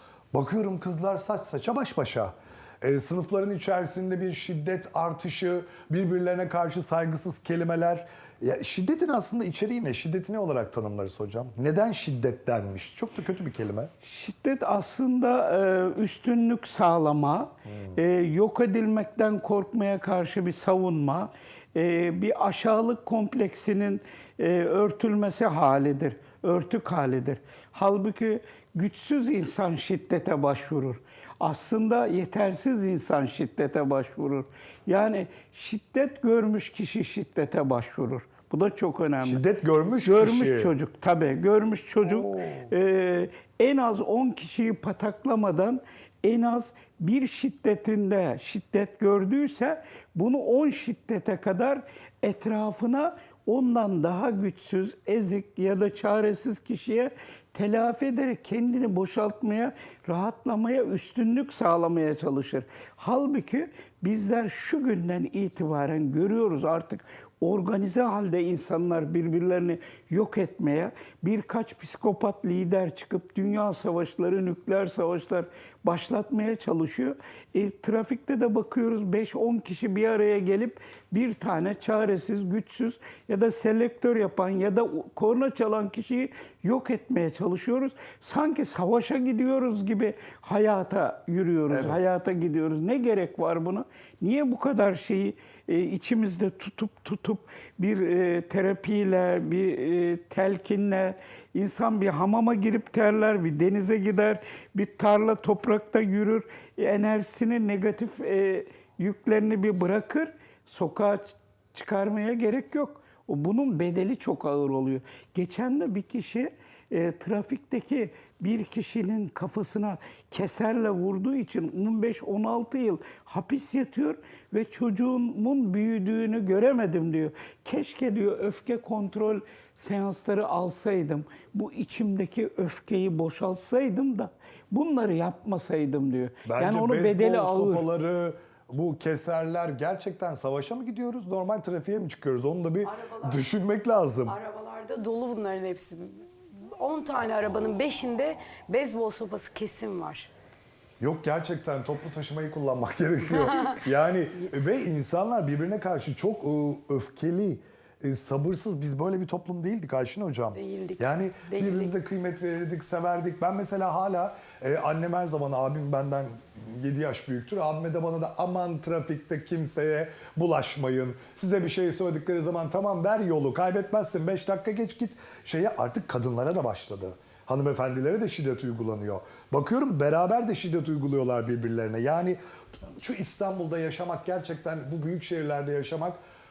bakıyorum kızlar saç saça baş başa. E, sınıfların içerisinde bir şiddet artışı, birbirlerine karşı saygısız kelimeler. Ya, şiddetin aslında içeriği ne? Şiddeti ne olarak tanımlarız hocam? Neden şiddet denmiş? Çok da kötü bir kelime. Şiddet aslında e, üstünlük sağlama, e, yok edilmekten korkmaya karşı bir savunma, bir aşağılık kompleksinin e, örtülmesi halidir, örtük halidir. Halbuki güçsüz insan şiddete başvurur. Aslında yetersiz insan şiddete başvurur. Yani şiddet görmüş kişi şiddete başvurur. Bu da çok önemli. Şiddet görmüş, Görmüş kişi. çocuk tabii görmüş çocuk e, en az 10 kişiyi pataklamadan en az bir şiddetinde şiddet gördüyse bunu 10 şiddete kadar etrafına ondan daha güçsüz, ezik ya da çaresiz kişiye telafi ederek kendini boşaltmaya, rahatlamaya, üstünlük sağlamaya çalışır. Halbuki bizler şu günden itibaren görüyoruz artık organize halde insanlar birbirlerini yok etmeye, birkaç psikopat lider çıkıp dünya savaşları, nükleer savaşlar başlatmaya çalışıyor. E, trafikte de bakıyoruz 5-10 kişi bir araya gelip bir tane çaresiz, güçsüz ya da selektör yapan ya da korna çalan kişiyi yok etmeye çalışıyoruz. Sanki savaşa gidiyoruz gibi hayata yürüyoruz, hayata gidiyoruz. Ne gerek var buna? Niye bu kadar şeyi e, içimizde tutup tutup bir e, terapiyle, bir e, telkinle insan bir hamama girip terler, bir denize gider, bir tarla toprakta yürür, e, enerjisini negatif yüklerini bir bırakır, sokağa çıkarmaya gerek yok. Bunun bedeli çok ağır oluyor. Geçen de bir kişi trafikteki bir kişinin kafasına keserle vurduğu için 15-16 yıl hapis yatıyor ve çocuğumun büyüdüğünü göremedim diyor. Keşke diyor öfke kontrol seansları alsaydım. Bu içimdeki öfkeyi boşaltsaydım da bunları yapmasaydım diyor. Bence yani onu bedeli ağır. sopaları, bu keserler gerçekten savaşa mı gidiyoruz? Normal trafiğe mi çıkıyoruz? Onu da bir Arabalar. düşünmek lazım. Arabalarda dolu bunların hepsi. 10 tane arabanın 5'inde beyzbol sopası kesin var. Yok gerçekten toplu taşımayı kullanmak gerekiyor. yani ve insanlar birbirine karşı çok e, öfkeli, e, sabırsız. Biz böyle bir toplum değildik Ayşin Hocam. Değildik. Yani Değildik. birbirimize kıymet verirdik, severdik. Ben mesela hala e, annem her zaman abim benden 7 yaş büyüktür. Abime de bana da aman trafikte kimseye bulaşmayın. Size bir şey söyledikleri zaman tamam ver yolu kaybetmezsin 5 dakika geç git. Şeye artık kadınlara da başladı. Hanımefendilere de şiddet uygulanıyor. Bakıyorum beraber de şiddet uyguluyorlar birbirlerine. Yani şu İstanbul'da yaşamak gerçekten bu büyük şehirlerde yaşamak